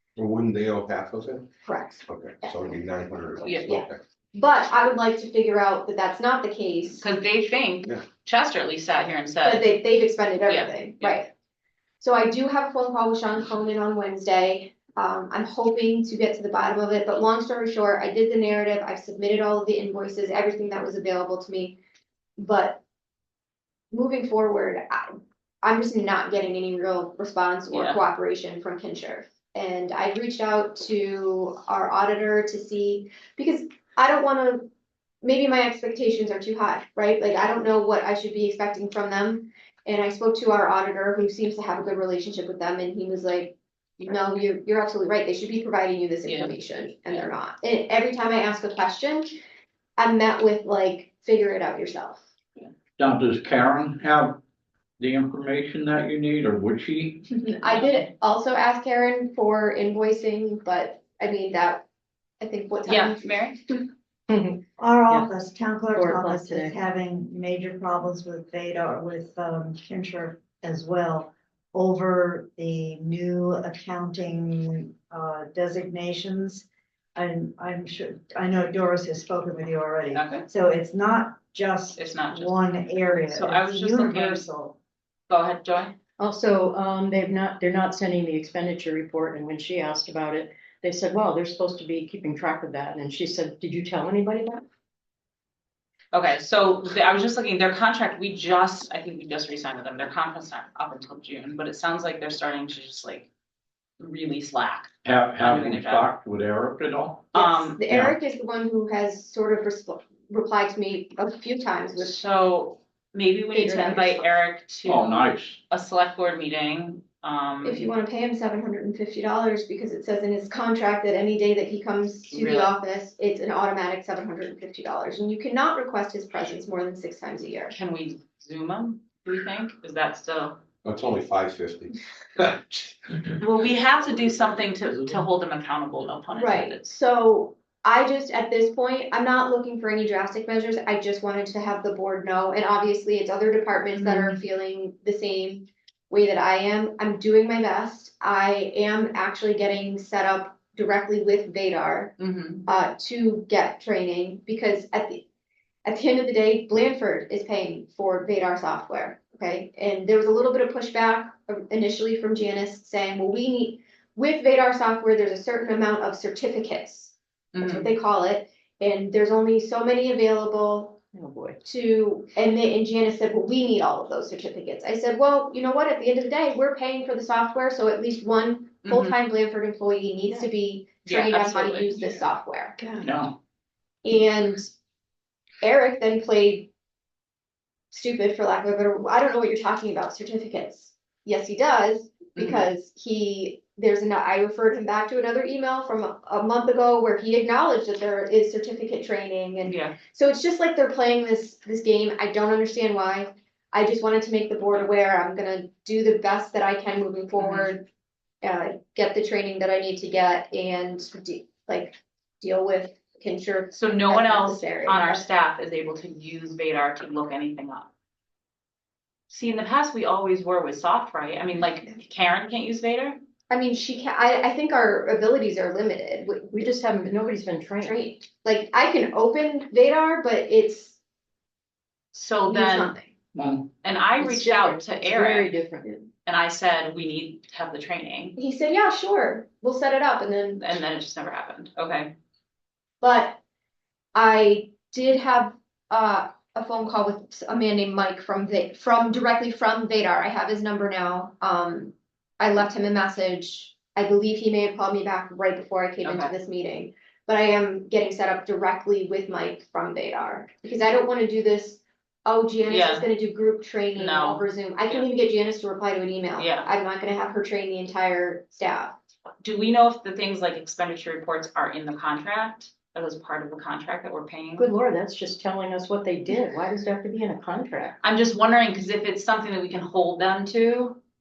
Well, Wouldn't they owe half of it? correct? Okay, so it'd be nine hundred. Oh, Yeah. Yeah. But I would like to figure out that that's not the case, Cause they think, Yeah. Chester at least sat here and but said, they, they've expended Yeah, everything, yeah. right? So I do have a phone call with Sean Cronin on Wednesday, um, I'm hoping to get to the bottom of it, but long story short, I did the narrative, I've submitted all of the invoices, everything that was available to me. But moving forward, I, I'm just not getting any real response or Yeah. cooperation from Kinshirf. And I reached out to our auditor to see, because I don't wanna, maybe my expectations are too high, right? Like, I don't know what I should be expecting from them. And I spoke to our auditor, who seems to have a good relationship with them, and he was like, no, you're, you're absolutely right, they should be providing you this Yeah. information, and they're not. And every time I ask a question, I'm met with like, figure it out yourself. Now, does Karen have the information that you need, or would she? I did also ask Karen for invoicing, but I mean, that, I think what yeah, time? Mary? Our Yeah. office, town clerk's Four o'clock office is today. having major problems with Veda or with um Kincher as well. Over the new accounting uh designations. And I'm sure, I know Doris has spoken with you already, Okay, so it's not just Uh, it's not just, one area, So I was it's just looking- universal. go ahead, Joy, Also, um, they've not, they're not sending the expenditure report, and when she asked about it, they said, well, they're supposed to be keeping track of that, and she said, did you tell anybody that? okay, so the- I was just looking, their contract, we just, I think we just re-signed with them, their contract's not up until June, but it sounds like they're starting to just like. Really slack, Have, have doing we a job. talked with Eric at all? Yes, um, the- Eric is the one who has sort of respl- replied to me a few times with, so maybe we need Figure it to out invite yourself. Eric Oh, to nice. a select board meeting, um. if you wanna pay him seven hundred and fifty dollars, because it says in his contract that any day that he comes to Really? the office, it's an automatic seven hundred and fifty dollars, and you cannot request his presence more than six times a year. Can we zoom them, do we think, is that still? That's only five fifty. Well, we have to do something to, to hold them accountable, no pun Right, intended. so I just, at this point, I'm not looking for any drastic measures, I just wanted to have the board know, and obviously it's other departments that are feeling the same way that I am, I'm doing my best, I am actually getting set up directly with Vadar Mhm. uh, to get training, because at the, at the end of the day, Blanford is paying for Vadar software, okay? And there was a little bit of pushback initially from Janice saying, well, we need, with Vadar software, there's a certain amount of certificates, that's Mhm. what they call it, and there's only so many available, Oh, boy. to, and they, and Janice said, well, we need all of those certificates. I said, well, you know what, at the end of the day, we're paying for the software, so at least one Mhm. full-time Blanford employee needs to be Yeah, trained on how to absolutely. use this software. Um, No, And Eric then played stupid, for lack of a better, I don't know what you're talking about, certificates. Yes, he does, because he, there's an, I referred him back to another email from a, a month ago where he acknowledged that there is certificate training and Yeah, so it's just like they're playing this, this game, I don't understand why. I just wanted to make the board aware, I'm gonna do the best that I can moving forward. Uh, get the training that I need to get and de- like, deal with Kinshirk. so no one as else necessary. on our staff is able to use Vadar to look anything up. See, in the past, we always were with soft, right? I mean, like Karen can't use Vadar? I mean, she can, I, I think our abilities are limited, with We just haven't, been- nobody's been trained. trained, like, I can open Vadar, but it's. So means then, nothing. well, and I It's reached out different. to It's Very Eric different. and I said, we need to have the training, He said, yeah, sure, we'll set it up, and then and then it just never happened, okay? But I did have uh a phone call with a man named Mike from the, from directly from Vadar. I have his number now. Um, I left him a message. I believe he may have called me back right before I came into Okay. this meeting. But I am getting set up directly with Mike from Vadar because I don't want to do this. Oh, Janice is Yeah. gonna do group training No. over Zoom. I Yeah. can't even get Janice to reply to an email. Yeah. I'm not gonna have her train the entire staff. Do we know if the things like expenditure reports are in the contract? That was part of the contract that we're paying? Good lord, that's just telling us what they did. Why does it have to be in a contract? I'm just wondering, because if it's something that we can hold them to,